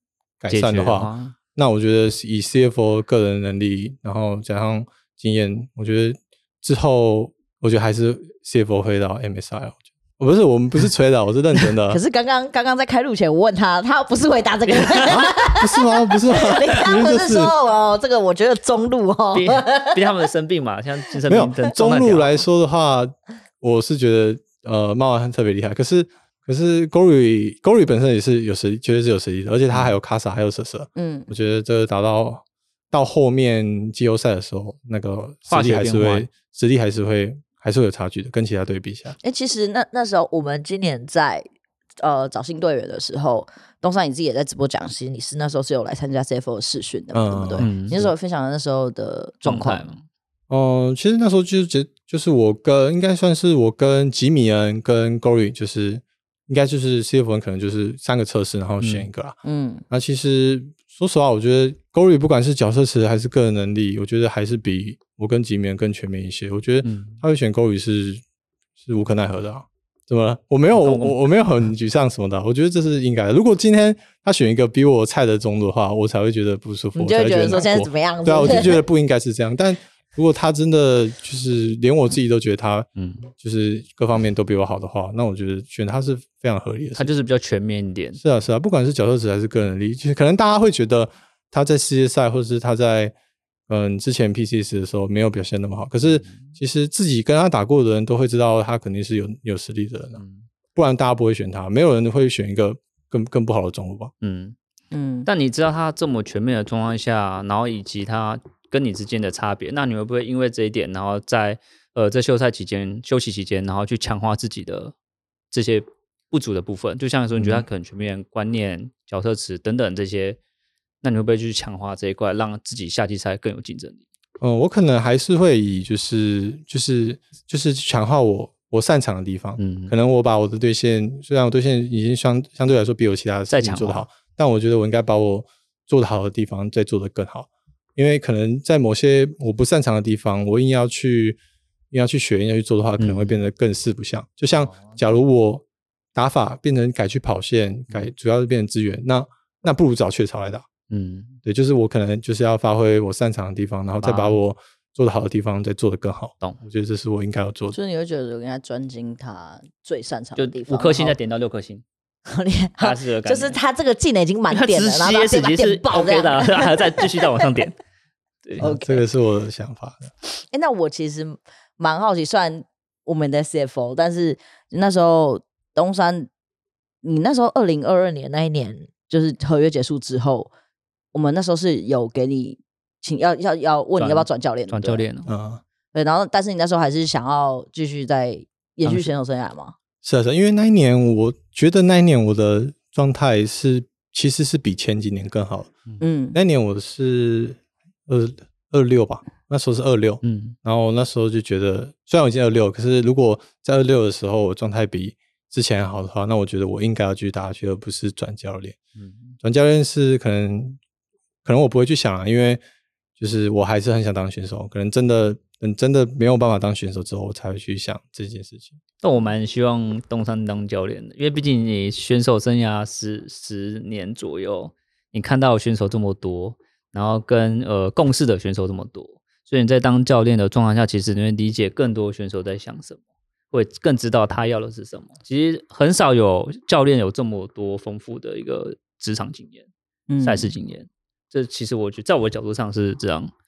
改解善决的话，话，那我觉得以 CFO 个人能力，然后加上经验，我觉得之后我觉得还是 CFO 会到 MSI 了。我觉得哦不是，我们不是吹的，我是认真的。啊可是刚刚刚刚在开录前，我问他，他不是回答这 个，不是吗？不是 吗？你刚明明不就是说哦，这个我觉得中路 哦，逼 逼他们生病嘛，像精神没病有等中路来来说的话，我是觉得呃，猫王特别厉害。可是可是 Gory Gory 本身也是有实力，绝对是有实力的，而且他还有卡萨，还有蛇蛇。嗯，我觉得这个打到到后面季后赛的时候，那个实化力学还是变化会实力还是会还是会有差距的，跟其他对比一下。哎、其实那那时候我们今年在呃找新队员的时候，东山你自己也在直播讲，其实你是那时候是有来参加 CFO 的试训的嘛，对不对？嗯你那时候有分享那时候的状况吗，嘛，嗯、其实那时候就是觉就是我跟应该算是我跟吉米恩跟 Gory 就是应该就是 CF 可能就是三个测试，然后选一个啦。啊嗯。那其实说实话，我觉得 Gory 不管是角色池还是个人能力，我觉得还是比我跟吉棉更全面一些。我觉得嗯他会选 Gory 是是无可奈何的、啊。怎么了？我没有，我我我没有很沮丧什么的啊。我觉得这是应该的。如果今天他选一个比我菜的中路的话，我才会觉得不舒服，你我就才会会觉得难说现在过怎么样？对啊，我是就不是觉得不应该是这样。但如果他真的就是连我自己都觉得他嗯，就是各方面都比我好的话，那我觉得选他是非常合理的事情。他就是比较全面一点，是啊，是啊，不管是角色值还是个人能力，就是可能大家会觉得他在世界赛或者是他在嗯之前 PCS 的时候没有表现那么好，可是其实自己跟他打过的人都会知道他肯定是有有实力的人、啊，嗯不然大家不会选他，没有人会选一个更更不好的中路吧？嗯。嗯，但你知道他这么全面的状况下，然后以及他跟你之间的差别，那你会不会因为这一点，然后在呃在休赛期间、休息期间，然后去强化自己的这些不足的部分？就像说，你觉得他可能全面观念、角色词等等这些，那你会不会去强化这一块，让自己夏季赛更有竞争力？嗯，我可能还是会以就是就是就是强化我我擅长的地方，嗯可能我把我的对线，虽然我对线已经相相对来说比我其他的再事情强做得化好，但我觉得我应该把我做得好的地方再做得更好，因为可能在某些我不擅长的地方，我硬要去硬要去学，硬要去做的话，可能会嗯哦变得更四不像。就像假如我打法变成改去跑线，改主要是变成支援，那那不如找雀巢来打。嗯，对，就是我可能就是要发挥我擅长的地方，然后再啊把我做的好的地方再做得更好。懂我觉得这是我应该要做的。所以你会觉得我应该专精他最擅长就的地方，五颗星再 在点到六颗星，好厉害大，致的概就念是他这个技能已经满因为点直 了，然后把 CS 把其实点是爆这 OK 样的，啊还要再继续再往上点。对，嗯 OK 这个是我的想法。哎、那我其实蛮好奇，虽然我们在 CFO，但是那时候东山，你那时候二零二二年那一年，就是合约结束之后，我们那时候是有给你请要要要问你转要不要转教练，对啊转不教对练了，嗯，对，然后但是你那时候还是想要继续在延续当时选手生涯嘛？是啊，是啊，因为那一年我觉得那一年我的状态是其实是比前几年更好。嗯，那年我是二二六吧，那时候是二六，嗯，然后那时候就觉得，虽然我已经二六，可是如果在二六的时候我状态比之前好的话，那我觉得我应该要继续打下去，而不是转教练。嗯转教练是可能可能我不会去想啊，因为就是我还是很想当选手，可能真的等真的没有办法当选手之后，我才会去想这件事情。但我蛮希望东山当教练的，因为毕竟你选手生涯十十年左右，你看到的选手这么多，然后跟呃共事的选手这么多，所以你在当教练的状况下，其实你会理解更多选手在想什么，会更知道他要的是什么。其实很少有教练有这么多丰富的一个职场经验、嗯赛事经验。这其实我觉得，在我的角度上是这样。